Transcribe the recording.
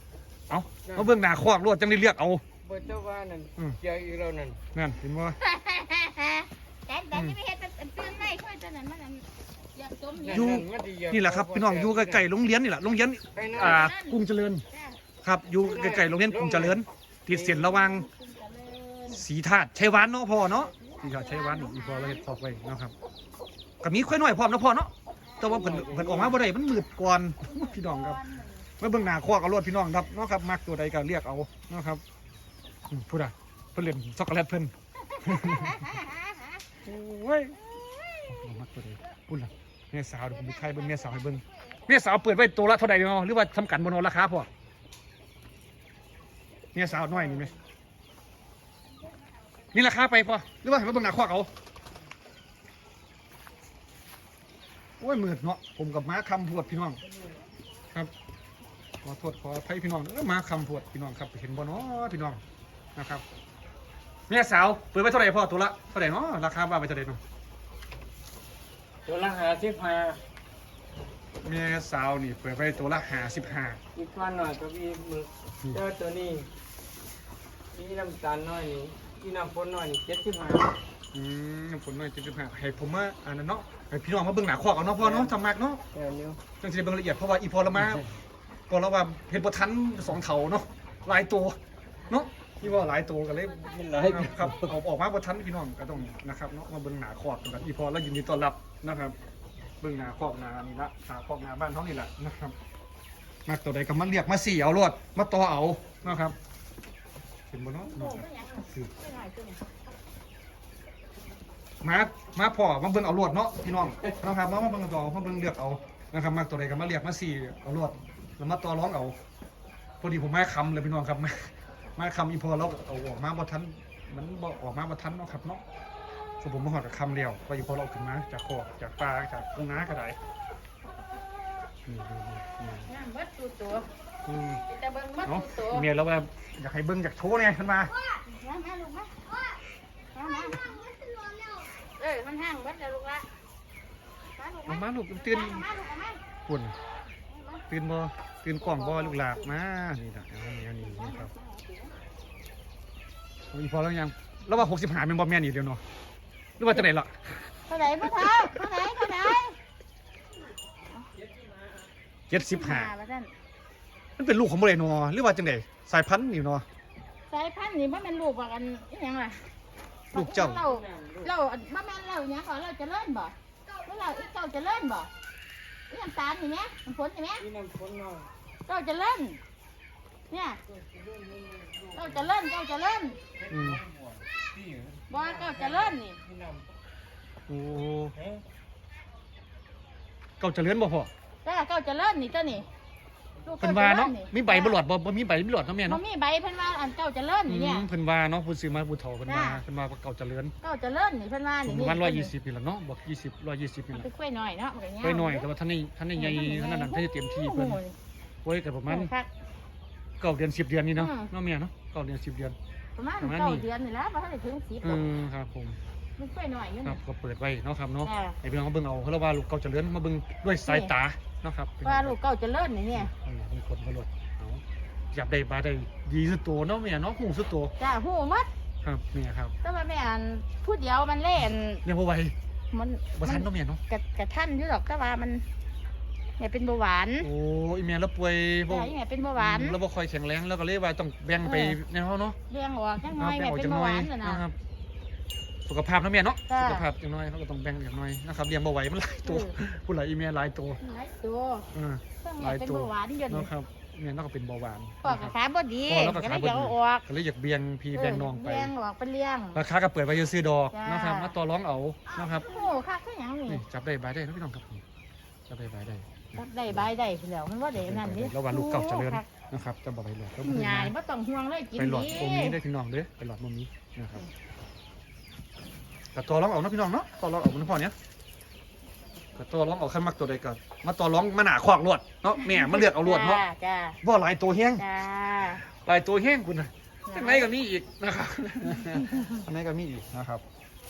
เอาเอาเบิ่งหน้าคอกรวดจังได้เรียกเอาบ่เจ้าว่านั่นอืมเจียอีเรานั่นนั่นเห็นบ่แต่แต่ที่ไม่เห็นเป็นตื่นได้ค่อยตอนนั้นมัน อยู่นี่แหละครับพี่น้องอยู่ใกล้ๆโรงเรียนนี่แหละโรงเรียนอ่ากรุงเจริญครับอยู่ใกล้ๆโรงเรียนกรุงเจริญติดเส้นระหว่างสีธาตุชัยวานเนาะพ่อเนาะสีธาตุชัยวานอีพอเราเฮ็ดพอกไว้เนาะครับก็มีค่อยน้อยพร้อมนะพ่อเนาะแต่ว่าเพิ่นเพิ่นออกมาบ่ได้มันมืดก่อนพี่น้องครับมาเบิ่งหน้าคอกเอารวดพี่น้องครับเนาะครับมักตัวใดก็เรียกเอาเนาะครับพูดอะเพิ่นเล่นช็อกโกแลตเพิ่นโอ้ยเอามักตัวใดพูดล่ะ แม่สาวเดี๋ยวผมไปใครเบิ่งแม่สาวให้เบิ่งแม่สาวเปิดไว้ตัวละเท่าใดเนาะหรือว่าทำกันบนราคาพ่อแม่สาวน้อยนี่ไหมนี่ราคาไปพอหรือว่าให้มาเบิ่งหน้าคอกเอาโอ้ยมืดเนาะผมกับม้าคำพวดพี่น้องครับขอโทษขออภัยพี่น้องเออม้าคำพวดพี่น้องครับเห็นบ่เนาะพี่น้องนะครับแม่สาวเปิดไว้เท่าไหร่พ่อตัวละเท่าไหร่เนาะราคาว่าไปเท่าไหร่เนาะ ตัวละห้าสิบห้าแม่สาวนี่เปิดไว้ตัวละห้าสิบห้าอีกวันหน่อยก็มีมือเจ้าตัวนี้อีน้ำตาลน้อยนี่อีน้ำฝนน้อยนี่เจ็ดสิบห้าอืมผลหน่อยเจ็ดสิบห้าให้ผมมาอันนั้นเนาะให้พี่น้องมาเบิ่งหน้าคอกเอาเนาะพ่อเนาะทำมากเนาะแค่นี้จังสิได้เบิ่งละเอียดเพราะว่าอีพอละมาพอละว่าเห็นบ่ทันสองเถาเนาะหลายตัวเนาะ ที่ว่าหลายตัวกันเลยมันหลายครับเอาออกมาบ่ทันพี่น้องก็ต้องนะครับเนาะมาเบิ่งหน้าคอกกันอีพอแล้วยินดีต้อนรับนะครับ เบิ่งหน้าคอกหน้านี่ละหน้าคอกหน้าบ้านเฮานี่แหละนะครับมาตัวใดก็มาเรียกมาสี่เอารวดมาต่อเอานะครับเห็นบ่เนาะเนาะคือมามาพ่อมาเบิ่งเอารวดเนาะพี่น้องนะครับมามาเบิ่งต่อมาเบิ่งเลือกเอานะครับมาตัวใดก็มาเรียกมาสี่เอารวดแล้วมาต่อร้องเอาพอดีผมมาคำเลยพี่น้องครับมา มาคำอีพอเราเอาออกมาบ่ทันมันบ่ออกมาบ่ทันเนาะครับเนาะสมผมมาหอดกับคำเดียวก็อีพอเราเอาขึ้นมาจากคอกจากปลาจากตรงน้าก็ได้นี่นี่นี่งามเบิดตูตัวอืมแต่เบิ่งเบิดเนาะตูตัวเมียเราว่าอยากให้เบิ่งอยากโชว์เนี่ยขึ้นมามามาลูกมามามาเออมันห่างเบิดแล้วลูกละมาลูกเอามามาลูกตื่นมาลูกมาปุ่น ตื่นบ่ตื่นกล่องบ่ลูกหลาบมานี่นะเอานี่อันนี้นะครับเอาอีพอแล้วยังแล้วว่า65แม่นบ่แม่นอีกเดียวเนาะหรือว่าจังได๋ล่ะเท่าไหร่พ่อเท้าเท่าไหร่เท่าไหร่75ว่าซั่นมันเป็นลูกของบ่ได้เนาะหรือว่าจังได๋สายพันธุ์นี่เนาะสายพันธุ์นี่บ่แม่นลูกว่ากันอีหยังล่ะลูกเจ้าเราเราบ่แม่นเราหยังขอเราเจะเลิ่นบ่แล้วเราอีเจ้าเจะเลิ่นบ่ อีน้ำตาลนี่แหมน้ำฝนนี่แหมนี่น้ำฝนน้อยเจ้าเจะเลิ่น เนี่ย เจ้าเจะเลิ่น เจ้าเจะเลิ่นอืมบ่เจ้าเจะเลิ่นนี่นี่น้ำโอ้เฮ้ยเก่าเจริญบ่พ่อจ้าเจ้าเจะเลิ่นนี่เจ้านี่ ลูกเพิ่เจ้านว่าเจะเนาะเลิ่นนี่มีใบบ่หลอดบ่บ่มีใบบ่หลอดเนาะแม่บ่เนาะมีใบเพิ่นว่าอันเจ้าเจะเลิ่นอืนี่เนี่ย มเพิ่นว่าเนาะเพิ่นซื้อมาผู้เฒ่าเพิ่นว่าจ้า เพิ่นว่าว่าเก่าเจริญเจ้าเจะเลิ่นนี่เพิ่นว่าสูนี่งประมาณ120นี่ล่ะเนาะบอก20 120นี่มันล่ะเป็นกล้วยน้อยเนาะมันก็ยาวไปหน่อยแต่ว่าท่านนี่ท่านนี่ใหญ่ท่านนั้นท่านจะเต็มที่เพิ่นโอ้ยไว้ก็ประมาณคัก เก้าเดือน10เดือนนี่เนาะอืม เนาะแม่เนาะเก้าเดือน10เดือน ประมาณประมาณเก้านี้เดือนนี่แหล้วบ่ทันได้ถึง10อืดอกมครับผม มันกล้วยน้อยอยู่ครันี่ บก็เปิดไว้เนาะครับเนาะจ้าให้พี่น้องเขาเบิ่งเอาเพราะว่าลูกเก่าเจริญมาเบิ่งด้วยสายตา เนาะครับว่าลูกเก่าเจะเลิ่นนี่เนี่ยเออเป็นคนพลดเอาจับได้บาได้ดีสุดตัวเนาะแม่เนาะหูสุดตัวจ้าหูหมัดครับเนี่ยครับแต่ว่าแม่อันพูดเดียวมันเล่นเนี่ยบ่ไหวมันบ่ทันเนาะแม่เนาะกะกะท่านอยู่ดอกแต่ว่ามันแม่เป็นเบาหวานโอ้อีแม่แล้วป่วยบ่ใช่แม่เป็นเบาหวาน แล้วบ่ค่อยแข็งแรงแล้วก็เลยว่าต้องแบ่งไปเออ ในเฮาเนาะเลี้ยงออกจังคน้รัอบยแบ่งแม่ออกเป็นจังเบาน้หอยวานน่ะนะนะครับ สุขภาพเนาะแม่เนาะจ้าสุขภาพจังน้อยเขาก็ต้องแบ่งอย่างน้อยนะครับเลี้ยงบ่ไหวมันหลายตัวผู้หลายอีแม่หลายตัวหลายตัวเออเครื่องหแม่ลายเป็นตัว เบาหวานอยู่เนาะนี่ครับแม่เนาะก็เป็นเบาหวานพ่อนะคก็รับขาบ่ดีพ่อแล้วก็ก็ขาเลยบ่เดี๋ยวดีเอาออกก็เลยอยากเบี่ยงพี่แบ่งน้องไป เลี้ยงออกไปเลี้ยง ราคาก็เปิดไว้ซื้อๆดอกจ้านนะครับมาต่อรองเอานะครับโอ้คักคือหยังนี่นี่จับได้บายได้นะพี่น้องครับจับได้บายได้รับได้บายได้พุ่นแล้วมันว่าได้นั่นดิระหว่างลูกเก่าเจริญโอ้คักนะครับจะบอกไปหลอดแล้วใหญ่บ่ต้องห่วงเลยกินไปหลอดดี ตรงนี้ได้พี่น้องเด้อไปหลอดมุมนี้นะครับ แต่ตัวร้องออกนะพี่น้องเนาะตัวร้องออกมันพอเนี้ยแต่ตัวร้องออกขั้นมักตัวใดก่อนมาตัวร้องมาหนาขวากลวดเนาะแม่มาเลือกเอาลวดเนาะจ้จ้าบ่หลายตัวแห้งจ้าหลายตัวแห้งคุณนะข้างในก็มีอีกนะครับข้างในก็มีอีกนะครับ